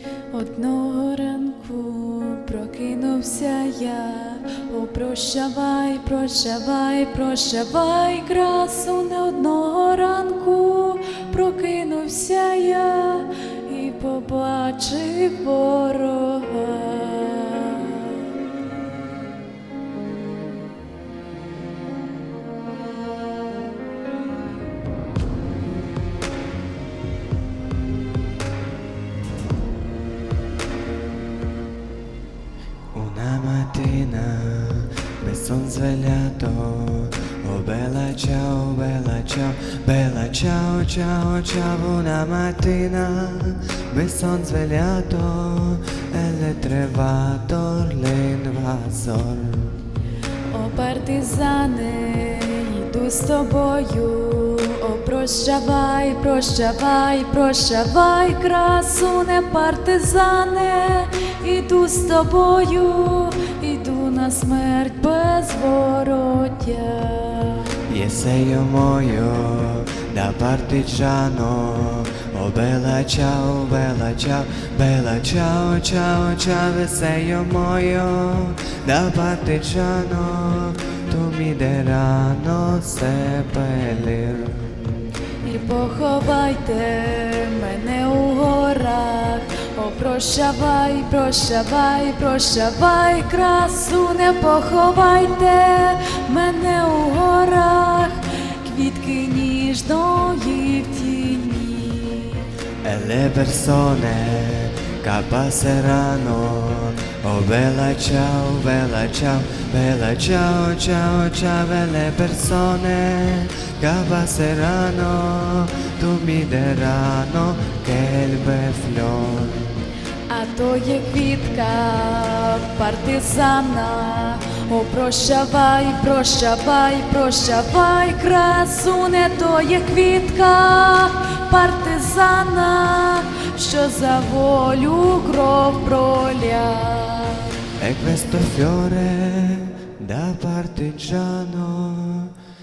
Одного ранку прокинувся я, о прощавай, прощавай, прощавай, красу не одного ранку прокинувся я побачив ворога. Una mattina son svegliato, oh bella ciao, bella ciao, bella ciao, ciao, ciao, una mattina son svegliato e l'è trovato l'invasor. О, партизани, йду з тобою, о, прощавай, прощавай, прощавай, красуне партизане, іду з тобою, іду на смерть без воротя. E se io muoio da partigiano, oh bella ciao, bella ciao, bella ciao, ciao, ciao, e se io muoio da partigiano, tu mi daranno seppellir. І поховайте мене у горах, о, прощавай, прощавай, прощавай, красу, не поховайте мене le persone che passeranno, oh bella ciao, bella ciao, bella ciao, ciao, ciao, e le persone che tu mi daranno che il beflon. А то є квітка партизана. О, прощавай, прощавай, прощавай, красу, не то є квітка партизана, що за волю кров проля. E questo fiore da partigiano,